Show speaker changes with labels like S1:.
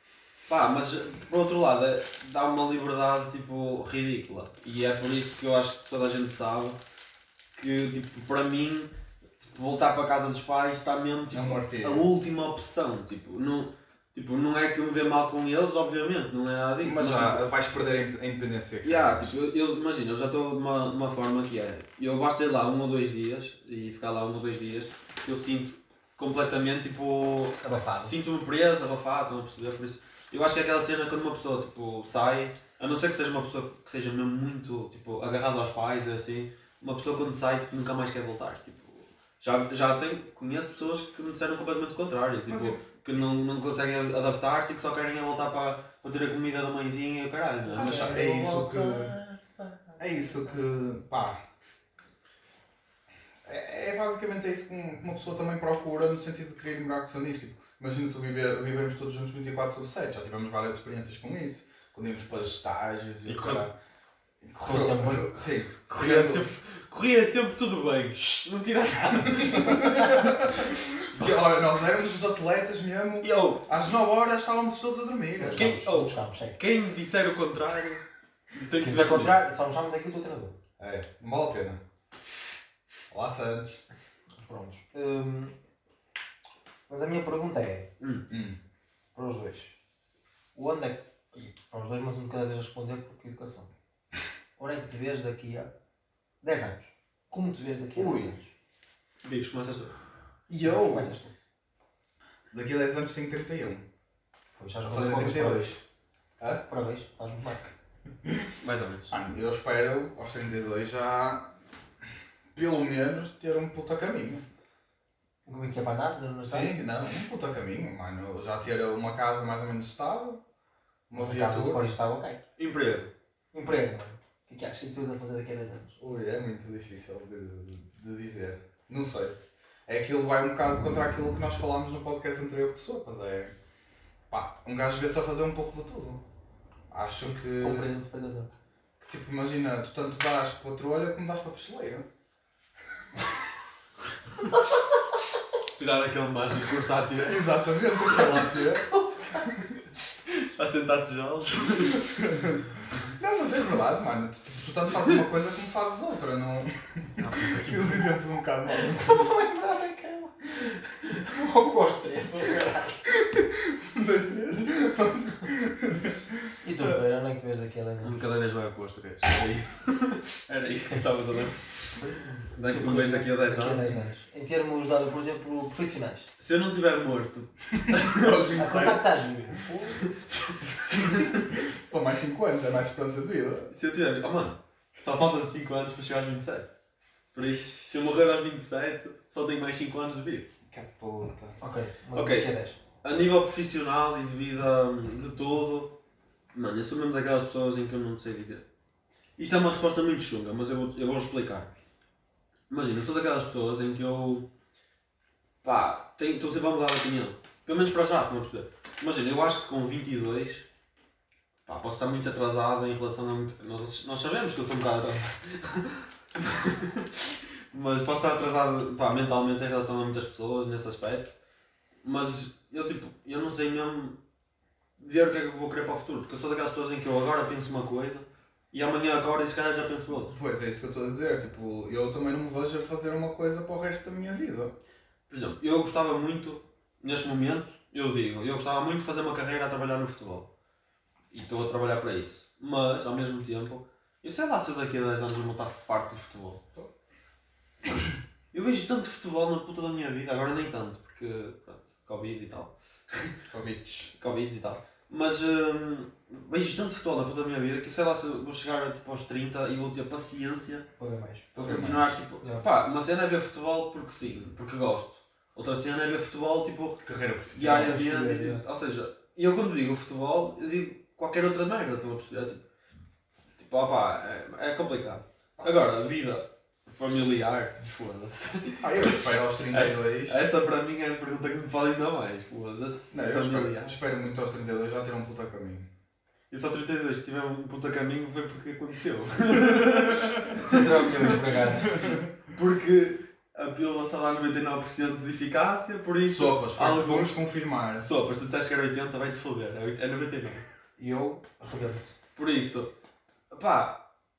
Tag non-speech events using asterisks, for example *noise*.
S1: Pá, mas por outro lado, é- dá uma liberdade tipo ridícula. E é por isso que eu acho que toda a gente sabe que, tipo, para mim, tipo, voltar para a casa dos pais está mesmo
S2: É
S1: tipo,
S2: um martírio.
S1: a última opção. Tipo, não, tipo, não é que eu me vê mal com eles, obviamente, não é nada disso.
S2: Mas
S1: mas,
S2: já vais perder a in- a independência. cara.
S1: Yeah, tipo, eu, eu- imagina, eu já estou de uma, de uma forma que é. Eu gosto de ir lá um ou dois dias e ficar lá um ou dois dias, que eu sinto completamente tipo.
S3: Abafado.
S1: Sinto-me preso, abafado, estão a perceber? Por isso, eu acho que é aquela cena quando uma pessoa tipo, sai, a não ser que seja uma pessoa que seja mesmo muito tipo, agarrada aos pais, é assim, uma pessoa quando sai tipo, nunca mais quer voltar. Tipo, já já tenho, conheço pessoas que me disseram completamente o contrário, tipo,
S2: Mas eu-
S1: que não, não conseguem adaptar-se e que só querem é voltar para, para ter a comida da mãezinha e o caralho, não é? Mas-
S2: Mas é isso que. É isso que. pá. É, é basicamente isso que um- que uma pessoa também procura no sentido de querer morar com os amigos. Tipo, imagina tu viver, vivemos todos juntos 24 sobre 7, já tivemos várias experiências com isso. Quando íamos para estágios e
S1: E correu-
S2: caralho. E
S1: correu sempre.
S2: Sim.
S1: Corria sempre, corria sempre tudo bem. Shhh, Não tira *laughs* nada.
S2: Sim, olha, nós éramos os atletas mesmo.
S1: Eu,
S2: Às 9 horas estávamos todos a dormir.
S1: Quem-
S3: Quem? Oh, buscámos, segue.
S1: quem me disser o contrário, tem
S3: Quem
S1: que
S3: quiser
S1: ser
S3: contrário, só nos chamamos aqui o teu treinador.
S2: É, não vale a pena. Olá, Santos.
S3: Prontos. Hum, mas a minha pergunta é
S2: Hum.
S3: para os dois. Onde é que. e Para os dois, mas um de cada vez responder
S2: *laughs*
S3: porque educação. Onde é que te vês daqui a 10 anos? Como te vês daqui a
S2: Ui.
S3: 10 anos?
S1: Diz, começas tu.
S2: E eu,
S3: Começas tu.
S2: daqui a 10 anos, tenho 31.
S3: Pois, estás a
S2: Vou
S1: é
S2: fazer
S3: fazer contas para dois.
S2: 32. Hã?
S3: Para dois, estás muito mais.
S1: Mais ou menos.
S2: Mano, eu espero, aos 32, já. pelo menos ter um puta caminho.
S3: Como é que é para nada? Não, não sabes?
S2: Sim, não, um puta caminho, mano. Eu Já ter uma casa mais ou menos estável, uma
S3: Por acaso, se
S2: viatura.
S3: for isto, estava ok.
S1: Emprego.
S3: Emprego, mano. O que é que achas que tu vais a fazer daqui a 10 anos?
S2: Ui, é muito difícil de, de dizer. Não sei. É aquilo vai um bocado contra aquilo que nós falámos no podcast anterior com o Sopas. É. Pá, um gajo vê-se a fazer um pouco de tudo. Acho que.
S3: Compreendo perfeitamente.
S2: que, Tipo, imagina, tu tanto dás para a trolha como dás para a pistoleira.
S1: Tirar aquele mágico, começar a tirar. *laughs*
S2: Exatamente, *laughs* aquela tia.
S1: A sentar tijolos.
S2: Não, mas é verdade, mano. Tu, tu tanto fazes uma coisa como fazes outra, não. Aqueles exemplos um bocado mal.
S3: Lembrar daquela. Não gosto dessa, caralho.
S2: Um, dois, três. Vamos.
S3: E tu, Vera, onde é que te vês daqui a 10 anos?
S1: Um cada vez vai com as três. Era isso. *laughs* Era É isso que estavas a ver. Daqui um mês, daqui a 10
S3: Daqui a
S1: anos.
S3: 10 anos. Em termos de, por exemplo, profissionais. Ah,
S1: Se eu não tiver morto, *laughs*
S3: A contar que estás vivo.
S2: São mais 50, é mais esperança de vida.
S1: se eu tiver. Oh mano, só faltam 5 anos para chegar aos 27. Por isso, se eu morrer aos 27, só tenho mais 5 anos de vida.
S2: Que puta.
S3: Ok, mas é
S1: Ok.
S3: daqui a 10.
S1: A nível profissional e de vida hum, de tudo, mano, eu sou mesmo daquelas pessoas em que eu não sei dizer. Isto é uma resposta muito chunga, mas eu vou, eu vou explicar. Imagina, eu sou daquelas pessoas em que eu. pá, tenho- estou sempre a mudar de opinião. Pelo menos para já, estão a perceber. Imagina, eu acho que com 22, pá, posso estar muito atrasado em relação a. muito- Nós, nós sabemos que eu sou um bocado atrasado. *laughs* mas posso estar atrasado, pá, mentalmente em relação a muitas pessoas nesse aspecto. Mas eu tipo, eu não sei mesmo ver o que é que eu vou querer para o futuro, porque eu sou daquelas pessoas em que eu agora penso uma coisa e amanhã agora e se calhar já penso outra.
S2: Pois é isso que eu estou a dizer. Tipo, eu também não me vejo a fazer uma coisa para o resto da minha vida.
S1: Por exemplo, eu gostava muito, neste momento, eu digo, eu gostava muito de fazer uma carreira a trabalhar no futebol. E estou a trabalhar para isso. Mas, ao mesmo tempo, eu sei lá se eu daqui a 10 anos eu vou estar farto de futebol. Eu vejo tanto futebol na puta da minha vida, agora nem tanto, porque, pronto, Covid e tal.
S2: Oh, Covid.
S1: Covid e tal. Mas hum, vejo tanto futebol na puta da minha vida que sei lá se eu vou chegar tipo, aos 30 e vou ter paciência
S3: Vou ver mais.
S1: para
S2: Ok,
S1: continuar. Tipo,
S3: Yeah.
S1: pá, uma cena é ver futebol porque sim, porque gosto. Outra cena é ver futebol tipo
S2: Carreira profissional.
S1: diariamente.
S3: é,
S1: e- Ou seja, eu quando digo futebol, eu digo qualquer outra merda, estão a perceber? Tipo, tipo ah pá, é, é complicado. Agora, vida familiar,
S2: *laughs*
S1: foda-se.
S2: Ah, eu espero aos 32.
S1: Essa para mim é a pergunta que me fala ainda mais, foda-se.
S2: Não, eu espero,
S1: familiar.
S2: espero muito aos 32 já ter um puta caminho.
S1: Eu só 32, se tiver um puta caminho foi porque aconteceu.
S2: *laughs*
S3: Central que eu vou acaso.
S1: Porque a pílula só dá 99% de eficácia, por isso.
S2: Sopas, foi,
S1: algo-
S2: vamos confirmar.
S1: Sopas, tu disseste que era 80, vai-te foder, é oit- é 99.
S3: E eu, rebelde.
S1: Por isso, pá,